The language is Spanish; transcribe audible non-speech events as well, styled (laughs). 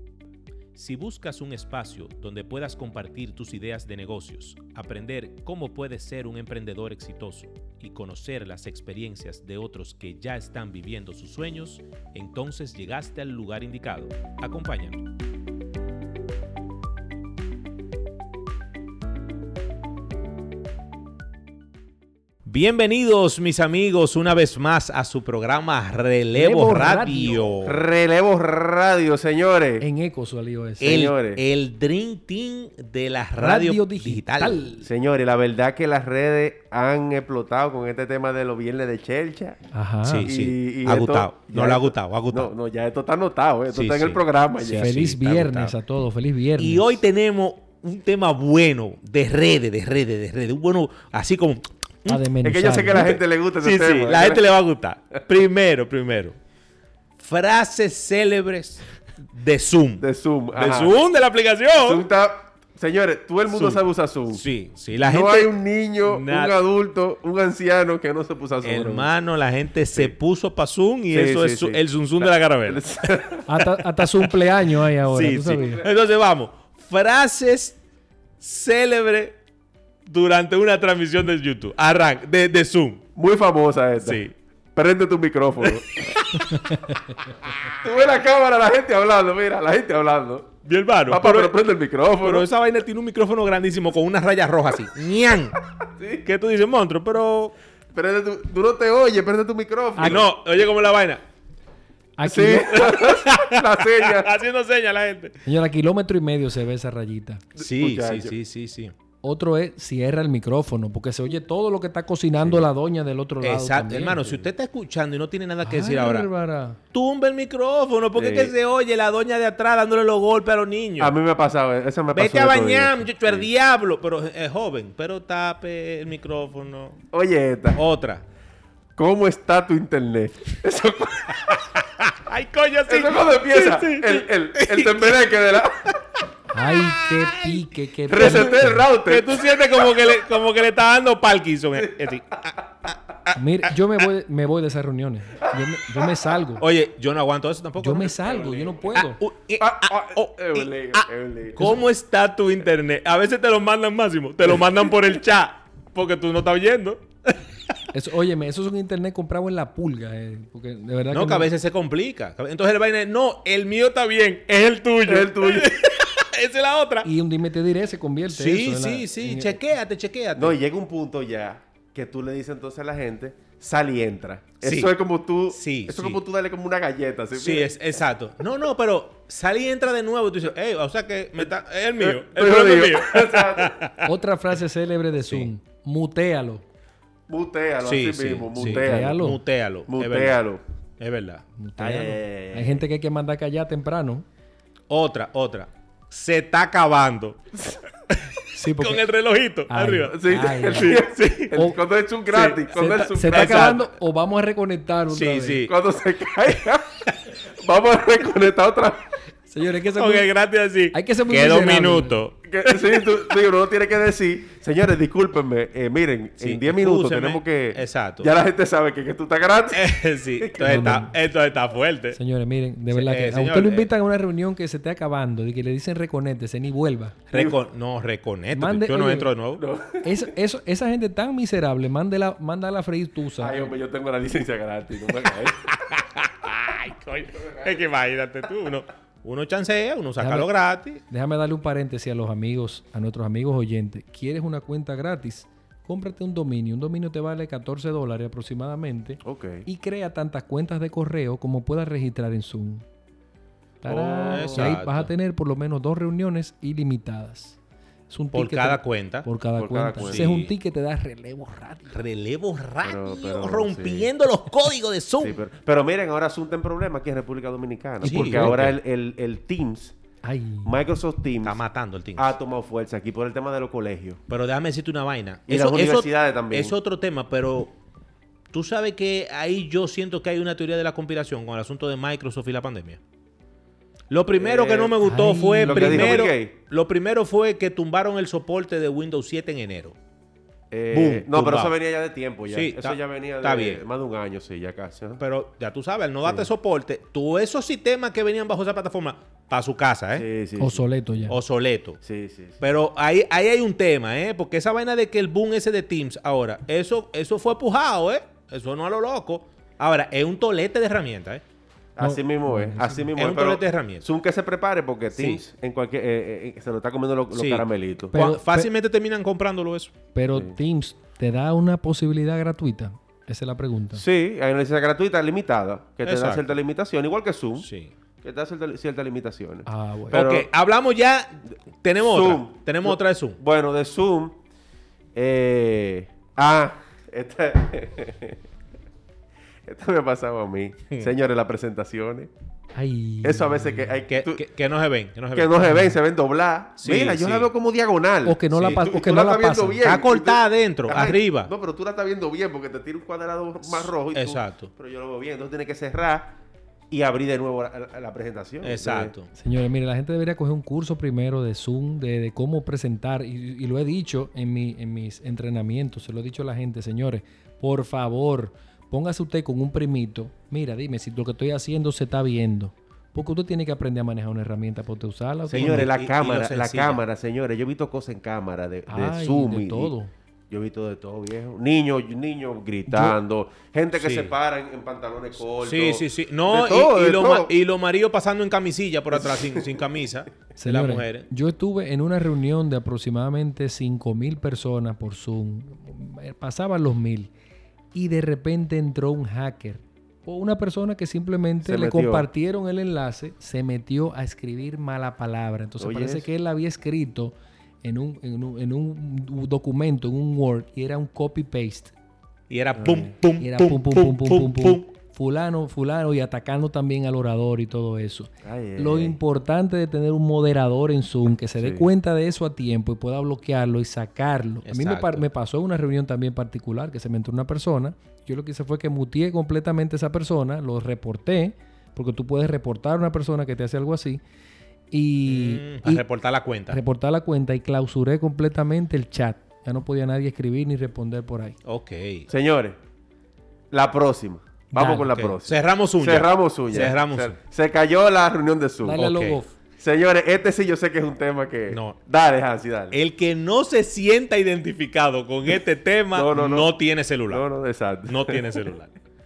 Si buscas un espacio donde puedas compartir tus ideas de negocios, aprender cómo puedes ser un emprendedor exitoso y conocer las experiencias de otros que ya están viviendo sus sueños, entonces llegaste al lugar indicado. Acompáñanos. Bienvenidos mis amigos una vez más a su programa Relevo, Relevo Radio. Relevo Radio, señores. En eco salió ese. El, Señores. el Dream Team de la radio, Radio digital. digital. Señores, la verdad que las redes han explotado con este tema de los viernes de chelcha. Ajá. Sí, Ha esto- gustado. No, ya lo ha esto- gustado, ha gustado. No, no, ya esto está anotado. eh. Sí, Esto está en sí. el programa Sí, ya. sí. Feliz está viernes agotado. a todos, feliz viernes. Y hoy tenemos un tema bueno de redes, de redes, de redes. Un bueno, así como. A desmenuzar. Es que yo sé que a la gente le gusta Sí, ese sí, tema. la gente le va a gustar. Primero, primero. Frases célebres de Zoom. De Zoom. De ajá. Zoom, de la aplicación. Zoom está- Señores, todo el mundo Zoom. sabe usar Zoom. Sí, sí, la no gente. hay un niño, un Nada. adulto, un anciano que no se puso a Zoom. Hermano, la gente se puso pa' Zoom y Sí, eso sí, es su- sí. el Zoom Zoom de la carabela. Hasta, hasta su cumpleaños hay ahora, Sí, ¿tú sí. sabías? Entonces vamos, frases célebres durante una transmisión de YouTube, arranca, de, de Zoom. (laughs) Muy famosa esta. Sí. Prende tu micrófono. (laughs) Tú ves la cámara, la gente hablando, mira, la gente hablando. Mi hermano, Papá, pero, pero, prende el micrófono. pero esa vaina tiene un micrófono grandísimo con unas rayas rojas así. ¡Ñan! (laughs) Sí. ¿Qué tú dices, monstruo? Pero... Prende tu- tú no te oyes, prende tu micrófono. Ah, no, oye cómo es la (laughs) vaina. Aquí, (laughs) Sí. (laughs) la seña. Haciendo señas la gente. Señora, kilómetro y medio se ve esa rayita. Sí, sí, Muchacho. sí, sí, sí. Otro es cierra el micrófono, porque se oye todo lo que está cocinando la doña del otro lado. Exacto. también. Hermano, si usted está escuchando y no tiene nada que Ay, decir ahora, Bárbara. tumba el micrófono porque es Sí. que se oye la doña de atrás dándole los golpes a los niños. A mí me ha pasado, esa me pasó. Vete a el otro bañar, día. muchacho, el diablo. Pero es joven, pero tape el micrófono. Oye, esta, Otra. ¿cómo está tu internet? (laughs) Eso, Ay, coño, sí. eso es cuando empieza Eh, Sí, sí, el, el, (laughs) el tembleque de la. Ay, qué pique, qué pique. Reseté el Que router. tú sientes como que le, como que le está dando Parkinson. eh, eh, sí. Mira, yo me voy, me voy de esas reuniones. Yo me, yo me salgo. Oye, yo no aguanto eso tampoco. Yo ¿no? me salgo, yo no Ah, puedo. uh, eh, Ah, ah, ah, oh, es un eh, lío, ah. es un lío. ¿Cómo está tu internet? A veces te lo mandan máximo, te lo mandan por el chat, porque tú no estás oyendo. Eso, óyeme, eso es un internet comprado en la pulga. eh, porque de verdad No, que a veces se complica. Entonces el vaina es, no, el mío está bien, es el tuyo. Es el tuyo. (laughs) Esa es la otra. Y un dime te diré se convierte Sí, eso en la- sí, sí. en- Chequéate, chequéate. No, y llega un punto ya que tú le dices entonces a la gente, sal y entra. Sí. Eso es como tú, Sí, eso es sí. como tú darle como una galleta. así, sí, mira. (laughs) es, exacto. No, no, pero sal y entra de nuevo. y Tú dices, "Ey, o sea que me está, es el mío. Eh, el estoy problema es jodido. mío. (laughs) Exacto. Otra frase célebre de Zoom. Mutéalo. Mutéalo Sí, así sí, mismo, sí. mutéalo. Mutéalo. Mutealo. Mutéalo. Es verdad. Mutéalo. Ay, ay, eh, ay, ay. Hay gente que hay que mandar callar temprano. Otra, otra. Se está acabando. Sí, porque Con el relojito Ay. arriba. Sí, Ay, el- ay. sí, el- Oh, O- Cuando es un gratis, se, cuando está- es un se está gratis. acabando o vamos a reconectar otra Sí, vez. sí. Cuando se (laughs) caiga, vamos a reconectar otra vez. Señores, hay que ser Con muy- el gratis así. Hay que ser muy Queda un miserable. minuto. (laughs) Que- sí, tú- sí, uno no tiene que decir, señores, discúlpenme, eh, miren, Sí, en 10 minutos excúsenme. tenemos que. Exacto. Ya la gente sabe que, que tú estás gratis. Eh, sí, entonces No, no, está, no. entonces está fuerte. Señores, miren, de Sí, verdad eh, que a señor, usted lo eh. invitan a una reunión que se esté acabando y que le dicen reconéctese ni vuelva. Recon- no, reconecta. Mande- Yo no oye, entro de nuevo. Eso, eso, esa gente tan miserable, mándela, mándala a freír tusa. Ay, hombre, yo tengo la licencia gratis. No (laughs) me caes. Ay, coño. Es que imagínate tú. Uno, uno chancea, uno saca Déjame- lo gratis. Déjame darle un paréntesis a los amigos, a nuestros amigos oyentes. ¿Quieres una cuenta gratis? Cómprate un dominio. Un dominio te vale 14 dólares aproximadamente. ok. Y crea tantas cuentas de correo como puedas registrar en Zoom. Tarán. Oh, y ahí exacto. vas a tener por lo menos dos reuniones ilimitadas. Es un Por ticket cada cuenta. Por cada Por cada cuenta. cuenta. Ese es Sí. un ticket que te da relevo radio. Relevo radio, pero, rompiendo los códigos de Zoom. Sí, pero, pero miren, ahora Zoom está en problema aquí en República Dominicana. Sí, porque ok. ahora el, el- el Teams, Ay. Microsoft Teams, Está matando el team. ha tomado fuerza aquí por el tema de los colegios. Pero déjame decirte una vaina. Y las universidades también. Es otro tema, pero tú sabes que ahí yo siento que hay una teoría de la conspiración con el asunto de Microsoft y la pandemia. Lo primero Eh, que no me gustó ay. fue Lo que dijo primero, Bill Gates. lo primero fue que tumbaron el soporte de Windows 7 en enero. Eh, Boom, no, tumbado. pero eso venía ya de tiempo. Ya. Sí, eso está- ya venía de está bien. más de un año, sí, ya casi. ¿no? Pero ya tú sabes, al no darte soporte, todos esos sistemas que venían bajo esa plataforma, para su casa, ¿eh? Sí, sí. sí. Obsoleto ya. Obsoleto. Sí, sí, sí. Pero ahí, ahí hay un tema, ¿eh? Porque esa vaina de que el boom ese de Teams, ahora, eso, eso fue pujado, ¿eh? Eso no a lo loco. Ahora, es un tolete de herramientas, ¿eh? Así No, mismo es, buenísimo. así mismo Es es. un tolete de herramientas. Zoom que se prepare porque Sí. Teams en cualquier, eh, eh, se lo está comiendo lo- los Sí. caramelitos. Pero- Cuán- fácilmente terminan comprándolo eso. Pero Sí. Teams te da una posibilidad gratuita. Esa es la pregunta. Sí, hay una licencia gratuita limitada que te da Exacto. cierta limitación, igual que Zoom, Sí. que te da cierta- ciertas limitaciones. Ah, bueno. Pero- ok, hablamos ya. Tenemos Zoom. otra. Tenemos No, otra de Zoom. Bueno, de Zoom. eh, ah, (laughs) esta, esta me pasaba a mí. Señores, las presentaciones. Ay. Eso a veces que hay Que, tú- que- que no se ven. Que no se que ven. no se ven, se ven doblar. Sí, Mira, yo sí. la veo como diagonal. O que no Sí. la, pas- Tú- o que tú no la la estás viendo pasan. bien. Está cortada adentro, Ajá, arriba. No, pero tú la estás viendo bien porque te tira un cuadrado más rojo. Y tú- Exacto. pero yo lo veo bien. Entonces tienes que cerrar y abrir de nuevo la, la- la presentación. Exacto. Señores, mire, la gente debería coger un curso primero de Zoom, de, de cómo presentar, y, y lo he dicho en, mi, en mis entrenamientos, se lo he dicho a la gente, señores, por favor, póngase usted con un primito, mira, dime si lo que estoy haciendo se está viendo, porque usted tiene que aprender a manejar una herramienta para usted usarla. usted Señores, Y- la y cámara, lo la sencilla. cámara, señores. Yo he visto cosas en cámara de, de no- Ay, Zoom. de y- todo. Yo he visto de todo, viejo. Niños, niños gritando, gente que Sí. se para en, en pantalones cortos. Sí, sí, sí. No, De y, todo, y de los todo. ma- y los maridos pasando en camisilla por atrás, sin, sin (laughs) camisa. de las Señores, mujeres. Yo estuve en una reunión de aproximadamente 5 mil personas por Zoom. Eh, Pasaban los mil. Y de repente entró un hacker. O una persona que simplemente Se le metió. compartieron el enlace, se metió a escribir mala palabra. Entonces Oye, parece eso. que él había escrito en un, en un- en un documento, en un Word, y era un copy-paste. Y era pum, pum, Y era pum, pum, pum, pum, pum, pum, pum. Fulano, fulano, y atacando también al orador y todo eso. Ay, ay, Lo Eh, ay. importante de tener un moderador en Zoom que se dé Sí. cuenta de eso a tiempo y pueda bloquearlo y sacarlo. A mí me, par- Exacto. me pasó en una reunión también particular que se me entró una persona. Yo lo que hice fue que mutié completamente a esa persona, lo reporté, porque tú puedes reportar a una persona que te hace algo así y, Mm, a y reportar la cuenta. reportar la cuenta y clausuré completamente el chat. Ya no podía nadie escribir ni responder por ahí. ok. Señores, la próxima. Vamos Dale, con la ok. próxima. Cerramos una. Cerramos suya. Cerramos Se, una. se cayó la reunión de Zoom. Dale a los Ok. gof. Señores, este sí yo sé que es un tema que... No. Dale, Hansi, dale. El que no se sienta identificado (laughs) con este tema no, No, no, no. tiene celular. No, No, no, exacto. tiene celular.